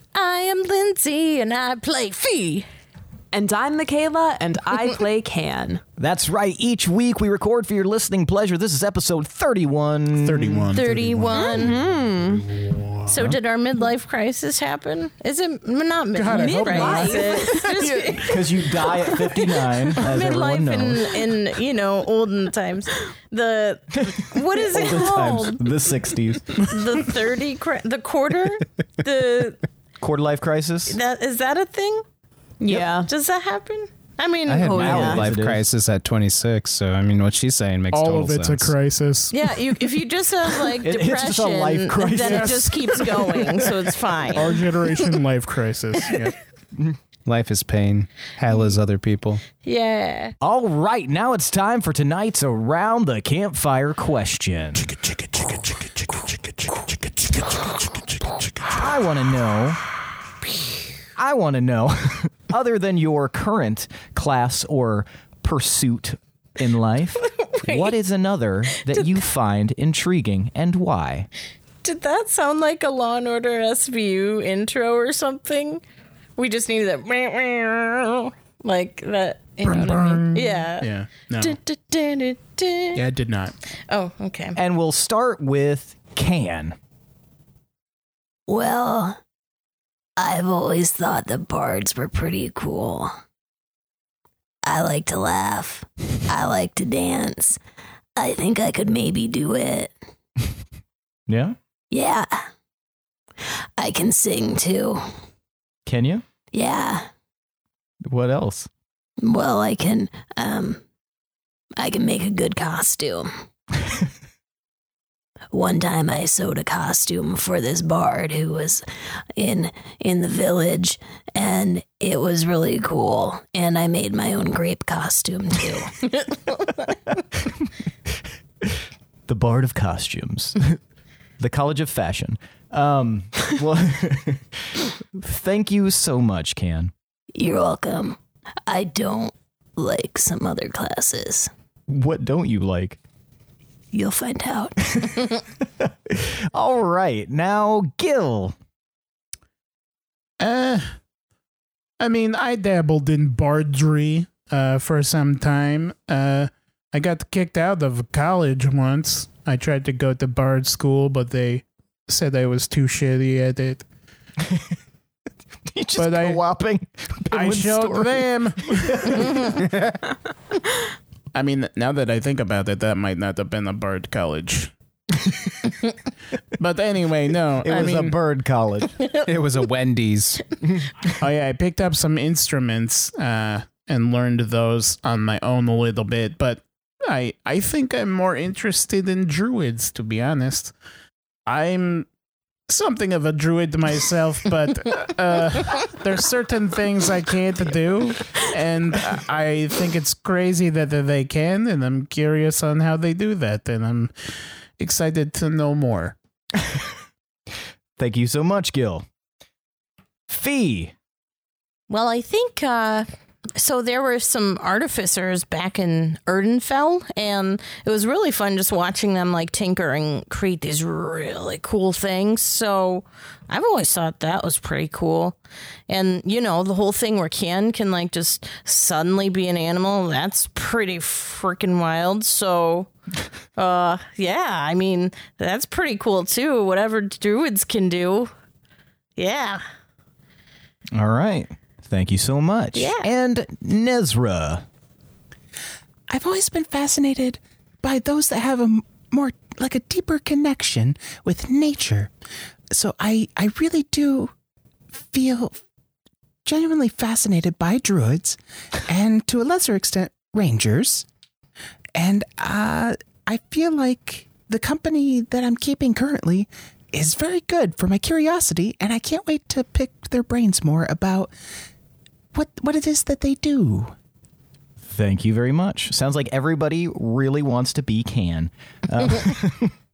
I am Lindsay and I play Fee. And I'm Michaela, and I play can. That's right. Each week we record for your listening pleasure. This is episode 31. 31. 31. Mm-hmm. So, did our midlife crisis happen? Is it m- not mid- God, I hope midlife? not. It's just Because you die at 59, as everyone midlife knows. in, in, you know, olden times. The, what is it Times called? the 60s. The 30, cri- the quarter? The, Quarter life crisis. that, is that a thing? Yeah. Does that happen? I mean, I had Oh, my yeah. life Yes, it is. crisis at 26, so I mean, what she's saying makes All total of it's sense. a crisis. Yeah, you, if you just have like It- depression, it's just a life crisis. then it just keeps going, so it's fine. Our generation life crisis. Yeah. Life is pain. Hell is other people. Yeah. All right, now it's time for tonight's Around the Campfire question. I want to know. I want to know, other than your current class or pursuit in life, what is another that you find intriguing and why? Did that sound like a Law and Order SVU intro or something? We just needed that, like that. You know what I mean? Yeah. Yeah. No. Dun, dun, dun, dun, dun. Yeah, it did not. Oh, okay. And we'll start with Can. Well, I've always thought the bards were pretty cool. I like to laugh. I like to dance. I think I could maybe do it. Yeah? Yeah. I can sing too. Can you? Yeah. What else? Well, I can um I can make a good costume. One time I sewed a costume for this bard who was in in the village and it was really cool and I made my own grape costume too. the Bard of Costumes, the College of Fashion. Um, well, thank you so much, Can. You're welcome. I don't like some other classes. What don't you like? You'll find out. All right, now Gil. Uh, I mean, I dabbled in bardry uh, for some time. Uh, I got kicked out of college once. I tried to go to bard school, but they said I was too shitty at it. You just But go I- whopping. I Penguin showed story. them. I mean, now that I think about it, that might not have been a bard college. But anyway, no. It I was a mean- bird college. It was a Wendy's. Oh yeah, I picked up some instruments uh, and learned those on my own a little bit, but I I think I'm more interested in druids to be honest. I'm something of a druid myself, but uh, there's certain things I can't do, and I think it's crazy that they can, and I'm curious on how they do that, and I'm excited to know more. Thank you so much, Gil. Fee. Well, I think uh, so. There were some artificers back in Erdenfell, and it was really fun just watching them like tinker and create these really cool things. So I've always thought that was pretty cool. And you know, the whole thing where Ken can like just suddenly be an animal, that's pretty freaking wild. So. Uh yeah, I mean that's pretty cool too. Whatever druids can do, yeah. All right. Thank you so much. Yeah. And Nezra. I've always been fascinated by those that have a m- more like a deeper connection with nature. So I I really do feel genuinely fascinated by druids and to a lesser extent rangers. And uh I feel like the company that I'm keeping currently is very good for my curiosity and I can't wait to pick their brains more about what what it is that they do. Thank you very much. Sounds like everybody really wants to be can. Uh,